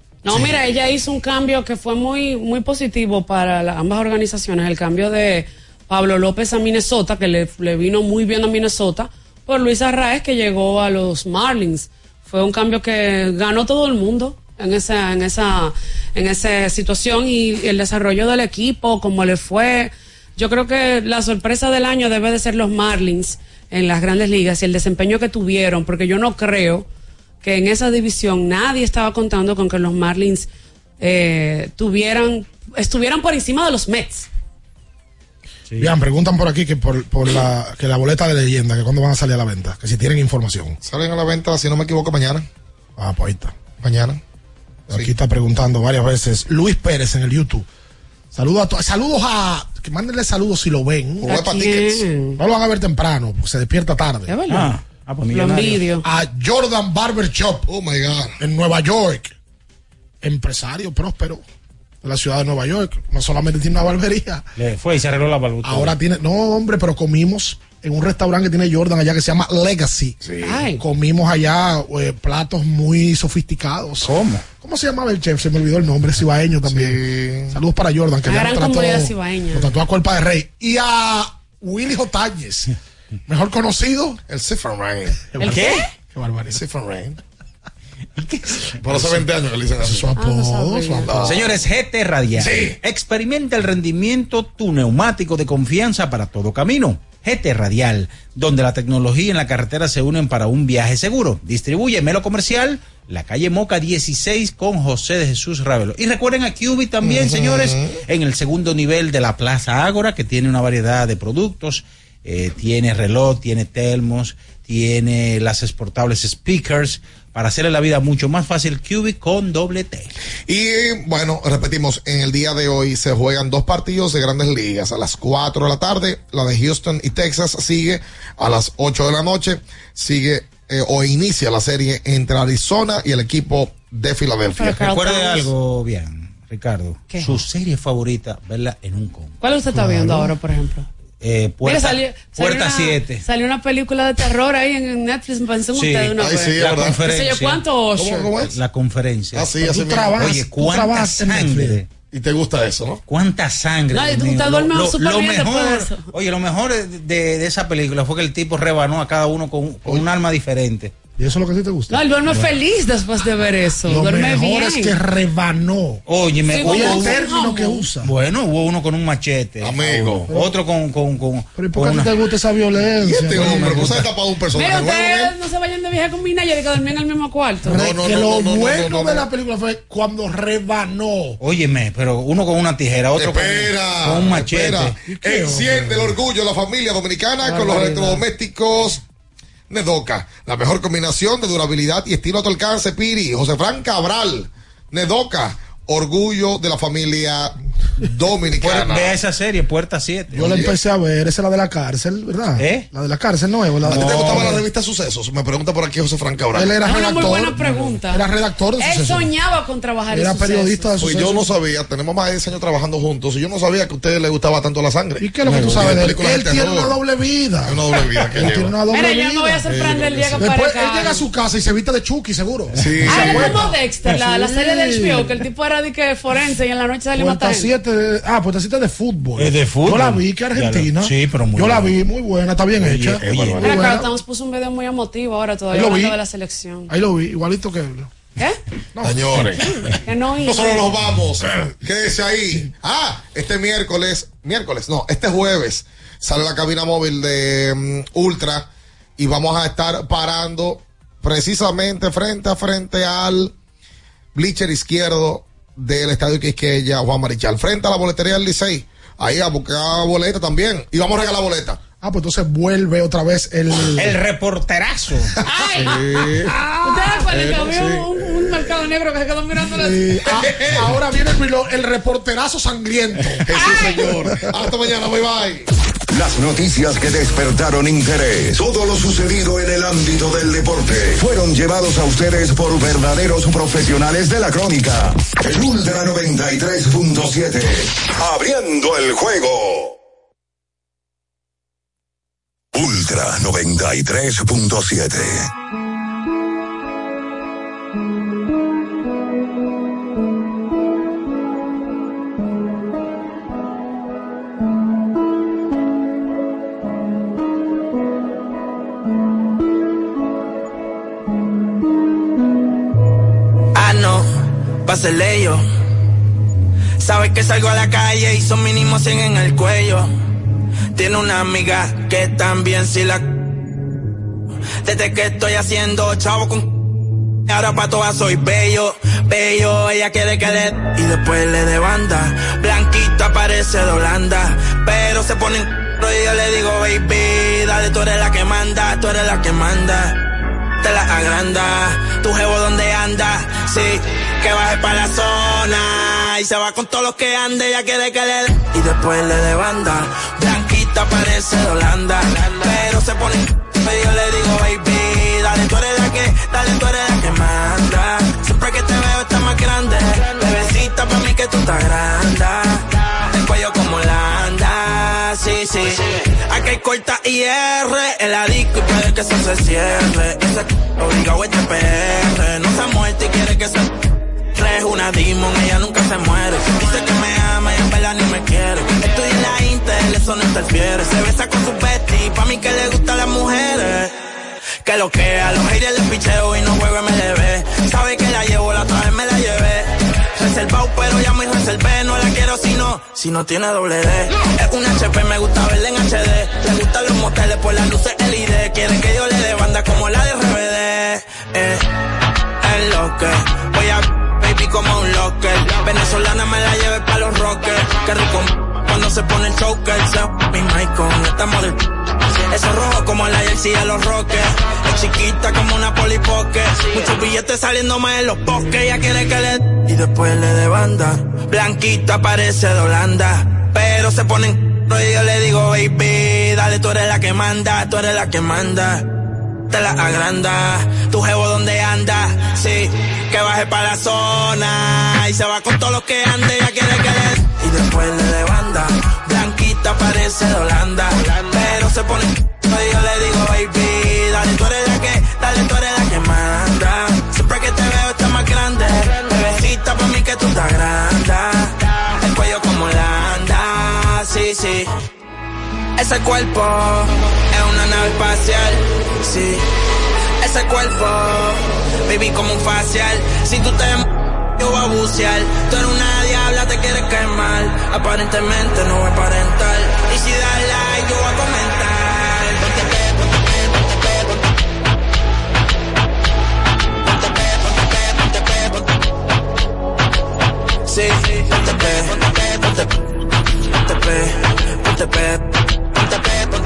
No, mira, ella hizo un cambio que fue muy, muy positivo para la- ambas organizaciones. El cambio de Pablo López a Minnesota, que le, le vino muy bien a Minnesota, por Luis Arraez, que llegó a los Marlins. Fue un cambio que ganó todo el mundo en esa, en esa, en esa situación y el desarrollo del equipo, como le fue. Yo creo que la sorpresa del año debe de ser los Marlins en las grandes ligas y el desempeño que tuvieron, porque yo no creo que en esa división nadie estaba contando con que los Marlins eh, tuvieran, estuvieran por encima de los Mets. Bien, preguntan por aquí que por, por la, que la boleta de leyenda, que cuándo van a salir a la venta, que si tienen información. Salen a la venta, si no me equivoco, mañana. Ah, pues ahí está. Mañana. Aquí está preguntando varias veces. Luis Pérez en el YouTube. Saludos a to- Saludos a. Que mándenle saludos si lo ven. Por Huepa ¿A quién? Tickets. No lo van a ver temprano, porque se despierta tarde. Es verdad. Ah, pues millonario. Lo envidio. A Jordan Barber Shop. Oh my God. En Nueva York. Empresario próspero de la ciudad de Nueva York. No solamente tiene una barbería. Le fue y se arregló la baluta. Ahora tiene, no hombre, pero comimos en un restaurante que tiene Jordan allá que se llama Legacy. Ay. Comimos allá eh, platos muy sofisticados. ¿Cómo? ¿Cómo se llamaba el chef? Se me olvidó el nombre, cibaeño también. Saludos para Jordan, que La ya gran lo trató, comunidad cibaeña. lo trató a cuerpa de rey. Y a Willy Jotañez, mejor conocido. El Cifra Rain. ¿El qué? Qué barbaridad. Cifra Rain. Por hace 20 años que le dicen así. Su apodo, su apodo. Ah, Señores, GT Radial. Experimenta el rendimiento tu neumático de confianza para todo camino. GT Radial, donde la tecnología y la carretera se unen para un viaje seguro. Distribuye Melo Comercial, la calle Moca 16 con José de Jesús Ravelo. Y recuerden a Cubi también, señores, en el segundo nivel de la Plaza Ágora, que tiene una variedad de productos. Eh, tiene reloj, tiene termos, tiene las exportables speakers. Para hacerle la vida mucho más fácil, Cubi con doble T. eh, Y bueno, repetimos, en el día de hoy se juegan dos partidos de grandes ligas. A las 4 de la tarde, la de Houston y Texas sigue a las 8 de la noche, sigue eh, o inicia la serie entre Arizona y el equipo de Filadelfia. Recuerde algo bien, Ricardo. ¿Qué? Su serie favorita, verla en un con. ¿Cuál usted está viendo ahora, por ejemplo? Eh, Mira, puerta salió- salió puerta una- 7. Salió una película de terror ahí en en Netflix, me pensé en Sí, ustedes una ahí vez. sí, es La verdad. conferencia. No sé yo, ¿Cuánto Osher? La Ah, conferencia. Así, así mismo. Oye, cuánta sangre. Y te gusta eso, ¿no? Cuánta sangre. No, Dios usted mío. duerme súper bien después de mejor, eso. Oye, lo mejor de, de- de esa película fue que el tipo rebanó a cada uno con, con un arma diferente. ¿Y eso es lo que a ti te gusta? No, él duerme feliz después de ver eso. Lo duerme mejor bien. es que rebanó. Oye, me Sí, hubo como un- un término que usa. Bueno, hubo uno con un machete. Amigo. Otro con. con, con Pero ¿y por qué a ti te gusta esa violencia? un Mira, ustedes no se vayan de viaje con mi Nayeli que dormían en el mismo cuarto. que lo bueno de la película fue cuando rebanó. Óyeme, pero uno con una tijera, otro con- con, un machete. Ah, Espera. Enciende el orgullo de la familia dominicana con los Barbaridad. electrodomésticos Nedoca. La mejor combinación de durabilidad y estilo a tu alcance, Piri. José Fran Cabral, Nedoca. Orgullo de la familia dominicana. Vea esa serie, Puerta 7. Yo la empecé a ver, esa es la de la cárcel, ¿verdad? ¿Eh? La de la cárcel no es. o La ¿A ti te No. gustaba la revista Sucesos? Me pregunta por aquí José Fran Cabral. Él era Es una Ah, muy redactor. buena pregunta. Era redactor de Él Sucesos. soñaba con trabajar en Sucesos. Pues yo no sabía, tenemos más de 10 años trabajando juntos y yo no sabía que a ustedes les gustaba tanto la sangre. ¿Y qué es lo que tú sabes de él? Él tiene una doble vida. Una doble vida que Él tiene lleva. una doble Mira, yo me vida. voy a sorprender el día que Después, aparezca él llega a su casa y se viste de Chucky, seguro. Sí. Ah, ¿Se él es acuerda? como Dexter, la, la serie del HBO, que el tipo era de que forense y en la noche salió a Puerta matar. gente. 7 de- ah, Puerta 7 de fútbol. Es de fútbol. Yo la vi que Ya Argentina. lo- sí, pero muy Yo la buena. vi muy buena, está bien Oye, hecha. oye. Muy Mira, buena. Carlos Towns puso un video muy emotivo ahora Ahí todavía lo hablando vi. de la selección. Ahí lo vi, igualito que ¿Qué? Señores. Que no hizo. Nosotros nos vamos. Quédese ahí. Ah, este miércoles, miércoles, no, este jueves sale la cabina móvil de mm, Ultra y vamos a estar parando precisamente frente a frente al bleacher izquierdo del Estadio Quisqueya, Juan Marichal, frente a la boletería del Licey. Ahí a buscar boleta también. Y vamos a regalar boleta. Ah, pues entonces vuelve otra vez el. El reporterazo. ¿Ustedes recuerdan que Eh, Ah, había sí. un, un mercado negro que se quedó mirando las... Eh, ah, ahora viene el, vilo- el reporterazo sangriento. Ah, Jesús, señor. Hasta mañana, bye bye. Las noticias que despertaron interés. Todo lo sucedido en el ámbito del deporte. Fueron llevados a ustedes por verdaderos profesionales de la crónica. El Ultra 93.7. Abriendo el juego. Ultra 93.7. Ah, no, pásele yo. Sabes que salgo a la calle y son mínimo 100 en el cuello. Tiene una amiga que también si la. Desde que estoy haciendo chavo con. Ahora pa' todas soy bello, bello, ella quiere que le... Y después le de banda, blanquita parece de Holanda, pero se pone en... Y yo le digo, baby, dale, tú eres la que manda, tú eres la que manda te la agranda. Tu jevo donde anda, sí, que baje para la zona. Y se va con todos los que ande, ya quiere que le dé. Y después le de banda. Blanquita parece de Holanda, pero se pone. y Yo le digo, baby, dale, tú eres la que, dale, tú eres la que manda. Siempre que te veo estás más grande. Bebecita, para mí que tú estás grande. El cuello como Holanda, sí, sí. Aquí hay corta IR en la disco y puede que eso se cierre. Ese c- obligado este PR. No se ha muerto y quiere que se. Es una demon, ella nunca se muere. Dice que me ama y en verdad ni me quiere. Estoy en la Intel, eso no interfiere. Se besa con su bestie, pa' mí que le gustan las mujeres. Que lo que a los haters les picheo y no juega MLB. Sabe que la llevo, la otra vez me la llevé. Reservado, pero ya me reservé. No la quiero si no, si no tiene doble D. Es un HP, me gusta verla en HD. Le gustan los moteles por las luces LED. Quiere que yo le dé banda como la de RBD. Eh, es lo que voy a baby como un locker. Venezolana me la lleve pa' los rockers. Que rico cuando se pone el choker. Se mi Michael, estamos del. Eso es rojo como la jersey de los rockers. Es chiquita como una polipoque. Muchos billetes saliendo más en los bosques. Ella quiere que le. Y después le de banda. Blanquita parece de Holanda. Pero se pone en. Y yo le digo, baby, dale, tú eres la que manda, tú eres la que manda te la agranda. Tu jevo donde anda, sí, que baje para la zona. Y se va con todo lo que ande, ya quiere que le. Y después le de banda, blanquita parece de Holanda. Pero se pone, y yo le digo, baby, dale, tú eres la que, dale, tú eres la que manda. Siempre que te veo estás más grande. Bebecita, por mí que tú estás grande. El cuello como Holanda, sí, sí. Ese cuerpo es una nave espacial, sí. Ese cuerpo, baby, como un facial. Si tú te m- yo voy a bucear. Tú eres una diabla, te quieres quemar. Aparentemente no voy a aparentar. Y si das like, yo voy a comentar. Ponte pe, ponte pe, ponte pe, ponte pe. Ponte pe, ponte pe, ponte pe, ponte pe. Sí, ponte pe, ponte pe, ponte pe. Ponte pe, ponte pe. Ponte pe, ponte pe,